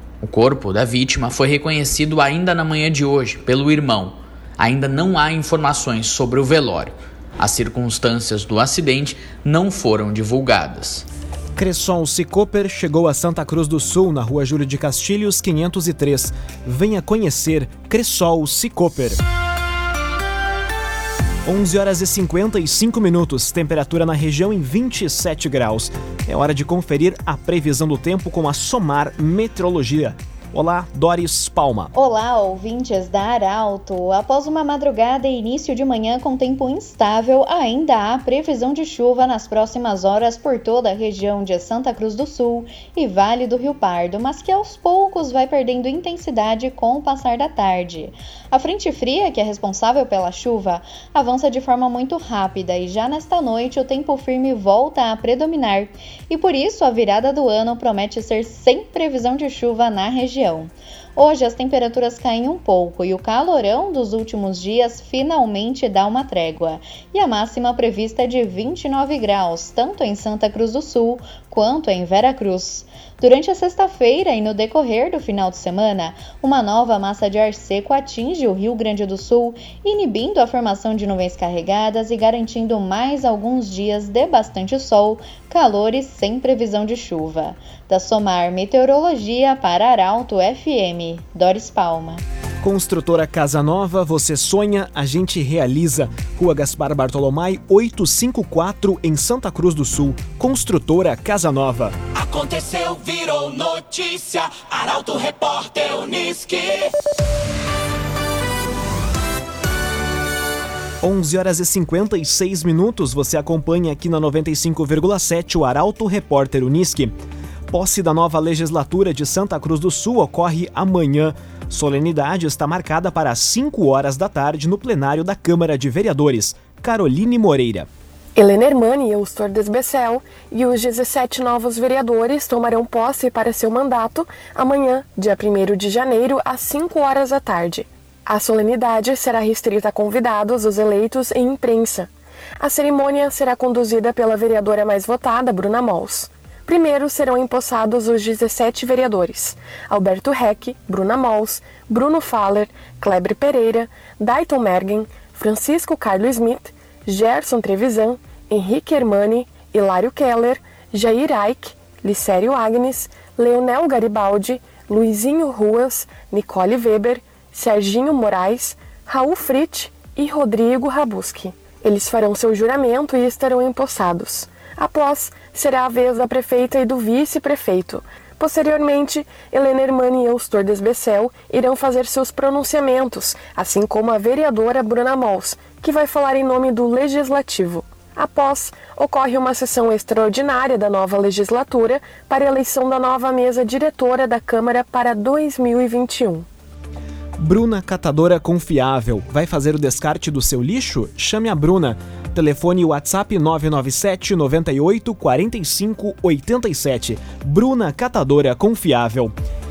O corpo da vítima foi reconhecido ainda na manhã de hoje pelo irmão. Ainda não há informações sobre o velório. As circunstâncias do acidente não foram divulgadas. Cresson Cicoper chegou a Santa Cruz do Sul, na rua Júlio de Castilhos, 503. Venha conhecer Cressol Cicoper. 11 horas e 55 minutos, temperatura na região em 27 graus. É hora de conferir a previsão do tempo com a Somar Meteorologia. Olá, Doris Palma. Olá, ouvintes da Arauto. Após uma madrugada e início de manhã com tempo instável, ainda há previsão de chuva nas próximas horas por toda a região de Santa Cruz do Sul e Vale do Rio Pardo, mas que aos poucos vai perdendo intensidade com o passar da tarde. A frente fria, que é responsável pela chuva, avança de forma muito rápida e já nesta noite o tempo firme volta a predominar. E por isso a virada do ano promete ser sem previsão de chuva na região. Hoje as temperaturas caem um pouco e o calorão dos últimos dias finalmente dá uma trégua. E a máxima prevista é de 29 graus, tanto em Santa Cruz do Sul quanto em Veracruz. Durante a sexta-feira e no decorrer do final de semana, uma nova massa de ar seco atinge o Rio Grande do Sul, inibindo a formação de nuvens carregadas e garantindo mais alguns dias de bastante sol, calor e sem previsão de chuva. Da Somar Meteorologia para Arauto FM, Doris Palma. Construtora Casa Nova, você sonha, a gente realiza. Rua Gaspar Bartolomai, 854, em Santa Cruz do Sul. Construtora Casa Nova. Aconteceu, virou notícia. Arauto Repórter Uniski. 11 horas e 56 minutos, você acompanha aqui na 95,7 o Arauto Repórter Uniski. Posse da nova legislatura de Santa Cruz do Sul ocorre amanhã. Solenidade está marcada para as 5 horas da tarde no plenário da Câmara de Vereadores. Caroline Moreira. Helena Hermani e Eustor Desbecel e os 17 novos vereadores tomarão posse para seu mandato amanhã, dia 1 de janeiro, às 5 horas da tarde. A solenidade será restrita a convidados, os eleitos e imprensa. A cerimônia será conduzida pela vereadora mais votada, Bruna Mols. Primeiro serão empossados os 17 vereadores: Alberto Reck, Bruna Mols, Bruno Faller, Kleber Pereira, Dayton Mergen, Francisco Carlos Smith, Gerson Trevisan, Henrique Hermani, Hilário Keller, Jair Aik, Licério Agnes, Leonel Garibaldi, Luizinho Ruas, Nicole Weber, Serginho Moraes, Raul Fritz e Rodrigo Rabuski. Eles farão seu juramento e estarão empossados. Após, será a vez da prefeita e do vice-prefeito. Posteriormente, Helena Hermani e Eustor Desbecel irão fazer seus pronunciamentos, assim como a vereadora Bruna Mols, que vai falar em nome do Legislativo. Após, ocorre uma sessão extraordinária da nova legislatura para a eleição da nova mesa diretora da Câmara para 2021. Bruna Catadora Confiável. Vai fazer o descarte do seu lixo? Chame a Bruna. Telefone WhatsApp 997 98 45 87. Bruna Catadora Confiável.